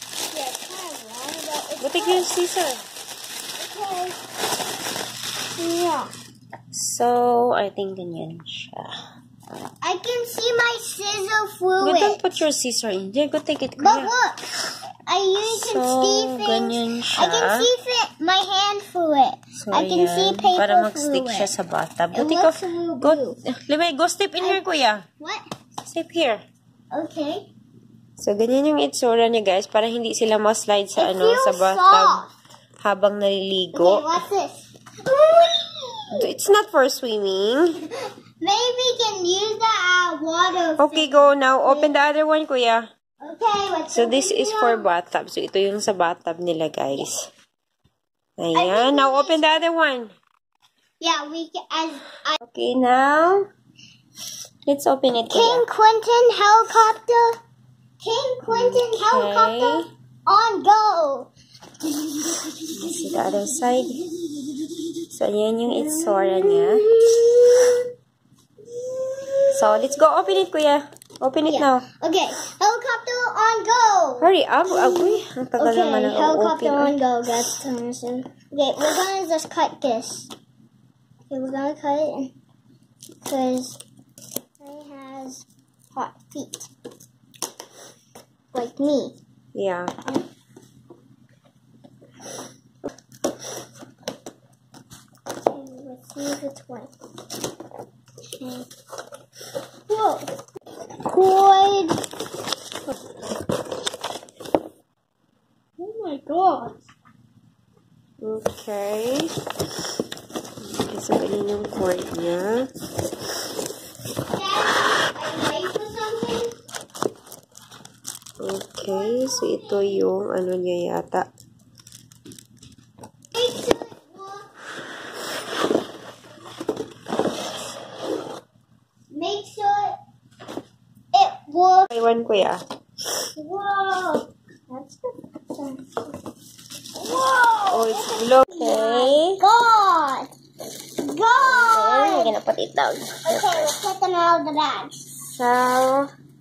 Yeah, it's kind of long, but it's Butik good. yung scissor. Okay. Yeah. So, I think ganyan siya. I can see my scissor through You it. don't put your scissor in there. Go take it, But kuya. look, I you can So, see things. I can see fit my hand through it. So, I can ayan. see paper Para mag-stick siya sa bathtub. Ko. looks blue Go. Limay, go step in here, kuya. What? Step here. Okay. So, ganyan yung itsura niya, guys. Para hindi sila ma-slide sa, It ano, sa bathtub soft. habang Okay, naliligo. what's this? It's not for swimming. Maybe we can use that uh, water. Okay, go now. Open the other one, kuya. Okay, So, this is for bathtub. So, ito yung sa bathtub nila, guys. Ayan. Now, open the other one. Yeah, we can. As I, Okay, now, let's open it, King kuya. Quentin helicopter. King Quentin helicopter on go. See the other side. So, ayan yung itsura niya. So, let's go open it, kuya. Open it now. Okay, helicopter on go. Hurry up. Agoy. Ang tagal Okay, naman ang helicopter open. on go. Thomason. Okay, we're gonna just cut this. Okay, we're gonna cut it because it has hot feet, like me. Yeah. Okay, let's see if it's white. Okay. Whoa. Quite. Oh my god. Okay. Okay, so ganyan yung cord niya. Dad, are you ready for something? Okay, so ito yung ano niya yata. Make sure it works. Make sure Kuya. Ah. Whoa! That's the. Whoa! Oh, it's blue. Eh? Okay. God! Ayan, God! we're gonna put it down. Okay, let's put them out of the bags. So,